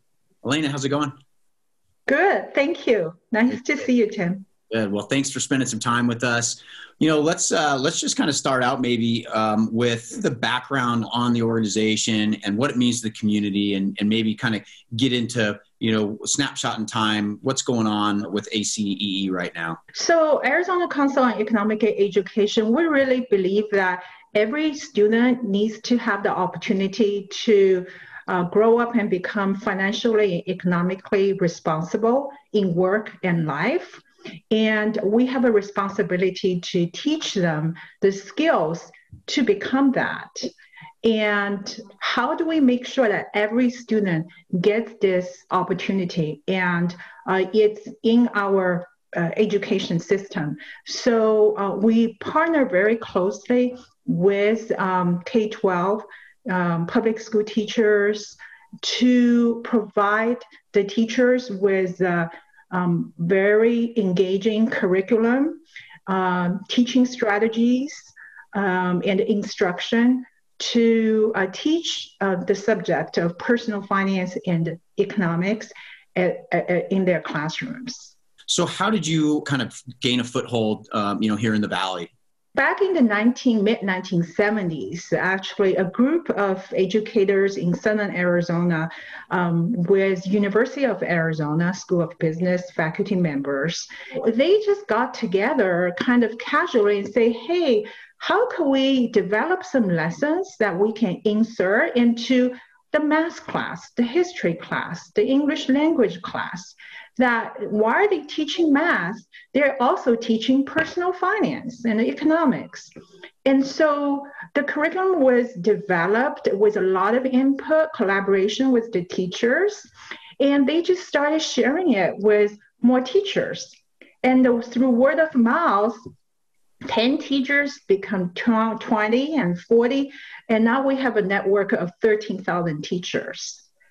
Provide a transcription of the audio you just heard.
Elena, how's it going? Good, thank you. Nice to see you, Tim. Good. Well, thanks for spending some time with us. You know, let's uh, let's just kind of start out maybe um, with the background on the organization and what it means to the community, and, and maybe kind of get into you know snapshot in time what's going on with ACEE right now. So, Arizona Council on Economic Education, we really believe that every student needs to have the opportunity to uh, grow up and become financially, and economically responsible in work and life. And we have a responsibility to teach them the skills to become that. And how do we make sure that every student gets this opportunity and uh, it's in our uh, education system? So uh, we partner very closely with um, K 12 um, public school teachers to provide the teachers with uh, um, very engaging curriculum, um, teaching strategies, um, and instruction to uh, teach uh, the subject of personal finance and economics at, at, in their classrooms. So, how did you kind of gain a foothold, um, you know, here in the Valley? Back in the 19, mid 1970s, actually, a group of educators in southern Arizona um, with University of Arizona School of Business faculty members, they just got together kind of casually and say, hey, how can we develop some lessons that we can insert into the math class, the history class, the English language class? that why are they teaching math? They're also teaching personal finance and economics. And so the curriculum was developed with a lot of input, collaboration with the teachers, and they just started sharing it with more teachers. And through word of mouth, 10 teachers become 20 and 40, and now we have a network of 13,000 teachers